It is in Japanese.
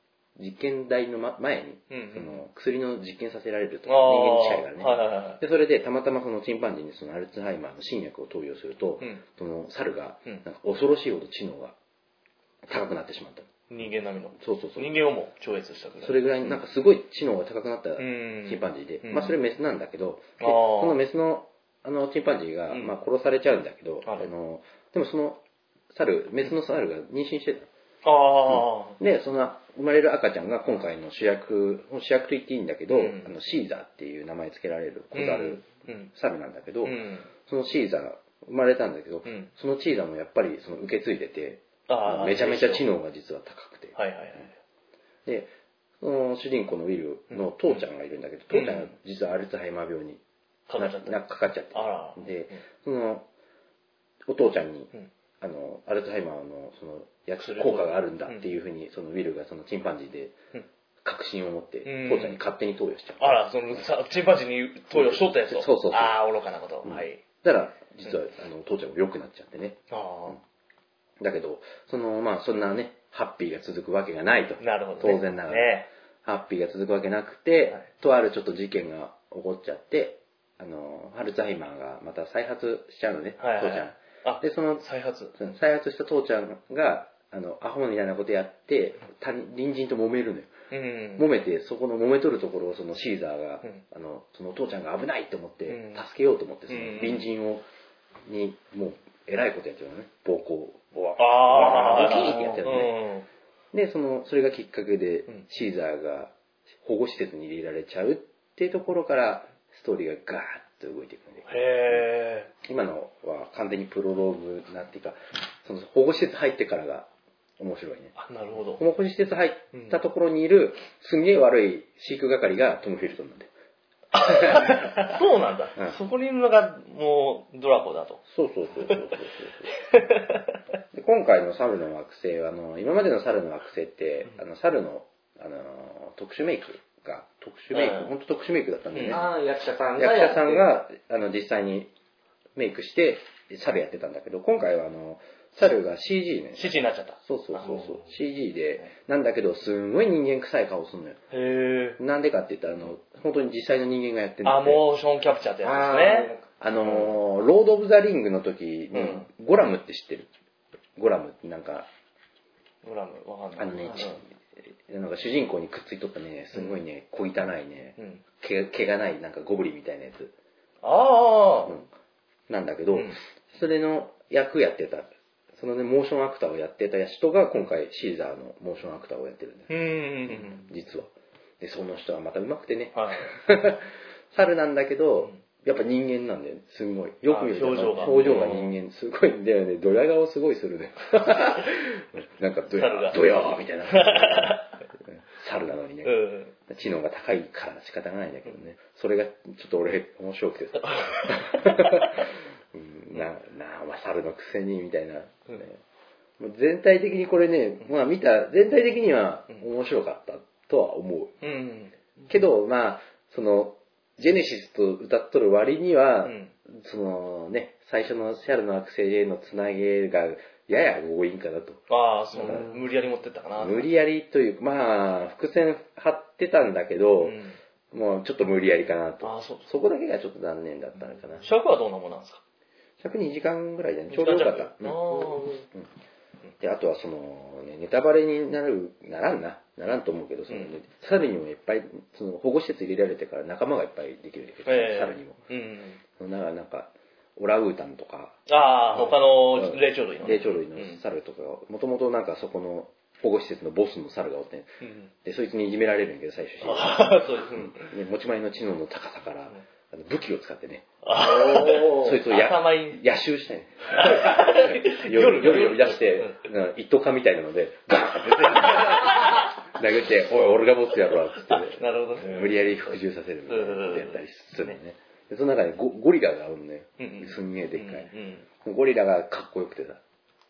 実験台の、ま、前に、うんうんその、薬の実験させられると、あー人間に近いからね。はいはいはい。で、それでたまたまそのチンパンジーにそのアルツハイマーの新薬を投与すると、うんその猿がうんなんか恐ろしいほど知能が高くなってしまった。人間並みの。そうそうそう。人間をも超越したぐらい。それぐらいなんかすごい知能が高くなったんチンパンジーで、うんまあそれメスなんだけど、であーそのメスのあのチンパンジーが、うんまあ、殺されちゃうんだけど、ああらのでもその猿、メスの猿が妊娠してた。ああ。で、その生まれる赤ちゃんが今回の主役、主役と言っていいんだけど、うんあのシーザーっていう名前付けられる小うん猿、うん猿なんだけど、うんそのシーザーが生まれたんだけど、うんそのシーザーもやっぱりその受け継いでて、あーめちゃめちゃ知能が実は高くて、はいはいはいで、その主人公のウィルの父ちゃんがいるんだけど、うん父ちゃんが実はアルツハイマー病にかかっちゃったななかかっちゃって、あらで、その、お父ちゃんに、うんあの、アルツハイマーの、その、やつ薬効果があるんだっていうふうに、そのウィルがそのチンパンジーでうん、確信を持って、うん父ちゃんに勝手に投与しちゃう。あらそのさチンパンジーに投与しとったやつをそうそうそうああ愚かなこと、はいだから、実は、あの、父ちゃんも良くなっちゃってね。あだけど、その、まあ、そんなね、ハッピーが続くわけがないと。あなるほど、ね、当然ながら。ねハッピーが続くわけなくて、はいとあるちょっと事件が起こっちゃって、あの、アルツハイマーがまた再発しちゃうのね、はいはい父ちゃん。あで、その再発その再発した父ちゃんが、あの、アホみたいなことやって、他人隣人と揉めるのよ。うん揉めて、そこの揉めとるところを、そのシーザーが、うんあの、その父ちゃんが危ないって思って、うん助けようと思って、そのうん隣人を、に、もう、えらいことやってるのね、暴行。ああわー大きいってやってるねで、その、それがきっかけでん、シーザーが保護施設に入れられちゃうっていうところから、ストーリーがガーッと動いていくので、うん、へえ今のは完全にプロローグなんていうか、その保護施設入ってからが面白いね。あなるほど保護施設入ったところにいる、すんげえ悪い飼育係がトム・フィルトンなんで。そうなんだ、うんそこにいるのがもうドラゴだとそうそうそうそうそうそう。で今回の猿の惑星は、あの、今までの猿の惑星って、あの、猿の、あの、特殊メイクが、特殊メイク、うん本当特殊メイクだったんだよね。ああ、役者さんが役やっ者てさん、があの実際にメイクして猿やってたんだけど今回はあの猿が CG ね指示になっちゃったそうそうそうあそのう CG でなんだけどすんごい人間臭い顔するのよへえなんでかって言ったらあの本当に実際の人間がやってるんだあよねモーションキャプチャーってやつですねあのーロード・オブ・ザ・リングの時に、うんゴラムって知ってるゴラムってなんかグラムわかんなあいのねうん、なんか主人公にくっついとったねすごいね小汚いね、うん毛毛がないなんかゴブリンみたいなやつああ、なんだけど、うんそれの役やってた、そのね、モーションアクターをやってた人が今回シーザーのモーションアクターをやってるんだよ、うん、うん実は。で、その人はまた上手くてね、はい、猿なんだけど、やっぱ人間なんだよね、すごい。よく見るとあ表情が表情が人間、すごいんだよね、ドヤ顔すごいする ね。なんかドヤ猿が、ドヤーみた いな。猿なのにねう。ん、知能が高いから仕方がないんだけどね。それがちょっと俺面白くて さ。うんな、なあ、お前猿のくせに、みたいな。うんもう全体的にこれね、まあ見た、全体的には面白かったとは思う。うん、けど、まあ、その、ジェネシスと歌っとる割には、うんそのね、最初のシャルの惑星へのつなげがやや強引かなと。ああ、そう、無理やり持ってったかな。無理やりというか、まあ、伏線張ってたんだけど、うんもうちょっと無理やりかなと。ああ、そう。そこだけがちょっと残念だったのかな。尺はどんなもんなんですか約2時間ぐらいだね。ちょうどよかった。あうんあで、あとはその、ね、ネタバレになる、ならんな。ならんと思うけど、その、うん猿にもいっぱい、その保護施設入れられてから仲間がいっぱいできるんだけど、ええ猿にも。うん。なんか、なんか、オラウータンとか、ああ、他うんの霊長類のね。霊長類の猿とかが、もともとなんかそこの保護施設のボスの猿がおって、うん。 で、そいつにいじめられるんやけど、最終的に。ああ、そうです。うんね持ち前の知能の高さから、あの武器を使ってね、おーそいつをや頭いい夜襲したいね。夜、夜夜呼び出して、うん一斗缶みたいなので、ガーンって殴って、おい、俺が持つやろ、つってね、なるほどね。無理やり服従させるみたいなことやったりするのね。で、その中でゴゴリラがあるのねうんうん。すんげえでっかい。うんゴリラがかっこよくてさ、